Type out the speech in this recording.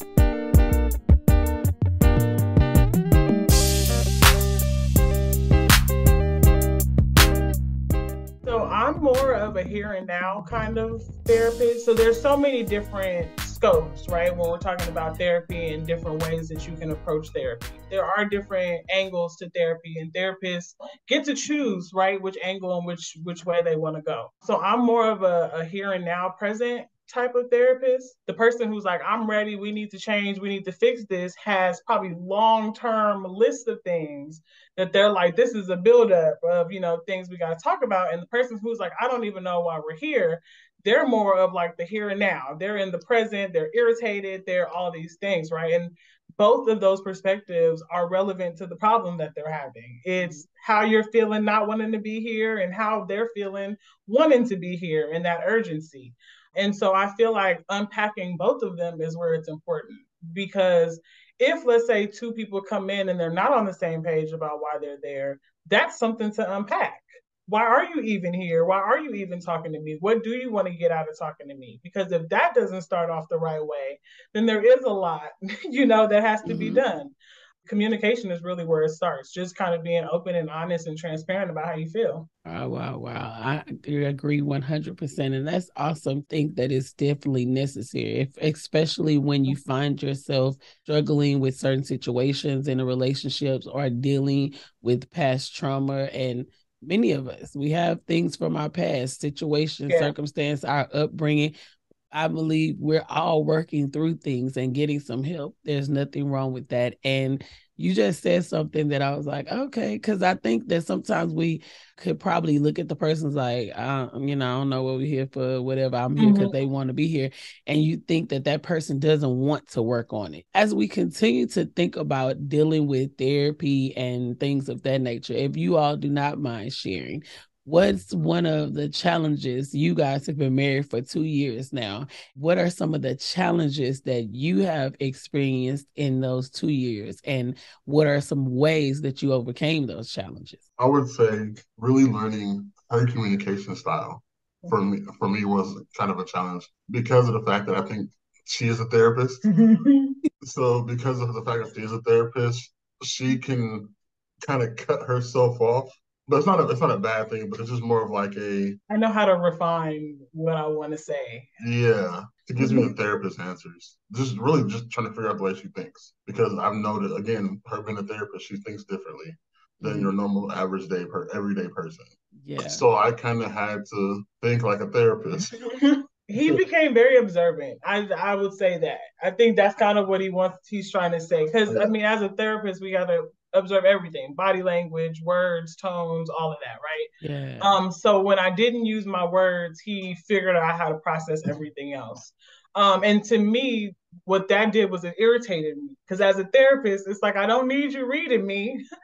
Here and now kind of therapist. So there's so many different scopes, right? When we're talking about therapy and different ways that you can approach therapy. There are different angles to therapy and therapists get to choose, right, which angle and which which way they want to go. So I'm more of a, a here and now present type of therapist, the person who's like, I'm ready, we need to change, we need to fix this, has probably long term list of things that they're like, this is a buildup of, you know, things we got to talk about. And the person who's like, I don't even know why we're here, they're more of like the here and now. They're in the present, they're irritated, they're all these things, right? And both of those perspectives are relevant to the problem that they're having. It's mm-hmm. how you're feeling not wanting to be here and how they're feeling wanting to be here and that urgency. And so I feel like unpacking both of them is where it's important because if let's say two people come in and they're not on the same page about why they're there, that's something to unpack. Why are you even here? Why are you even talking to me? What do you want to get out of talking to me? Because if that doesn't start off the right way, then there is a lot, you know, that has to mm-hmm. be done communication is really where it starts. Just kind of being open and honest and transparent about how you feel. Wow, wow, wow. I agree 100%. And that's awesome. think that is definitely necessary, if, especially when you find yourself struggling with certain situations in a relationships or dealing with past trauma and many of us we have things from our past situation yeah. circumstance our upbringing I believe we're all working through things and getting some help. There's nothing wrong with that. And you just said something that I was like, okay, because I think that sometimes we could probably look at the person's like, uh, you know, I don't know what we're here for, whatever. I'm here because mm-hmm. they want to be here, and you think that that person doesn't want to work on it. As we continue to think about dealing with therapy and things of that nature, if you all do not mind sharing, What's one of the challenges? You guys have been married for two years now. What are some of the challenges that you have experienced in those two years? And what are some ways that you overcame those challenges? I would say really learning her communication style for me for me was kind of a challenge because of the fact that I think she is a therapist. so because of the fact that she is a therapist, she can kind of cut herself off but it's not a it's not a bad thing, but it's just more of like a I know how to refine what I want to say. Yeah. It gives me the therapist answers. Just really just trying to figure out the way she thinks. Because I've noted again, her being a therapist, she thinks differently than mm-hmm. your normal average day per everyday person. Yeah. So I kind of had to think like a therapist. he became very observant. I I would say that. I think that's kind of what he wants. He's trying to say because yeah. I mean, as a therapist, we gotta observe everything body language words tones all of that right? Yeah. Um so when i didn't use my words he figured out how to process everything else. Um and to me what that did was it irritated me because as a therapist it's like i don't need you reading me.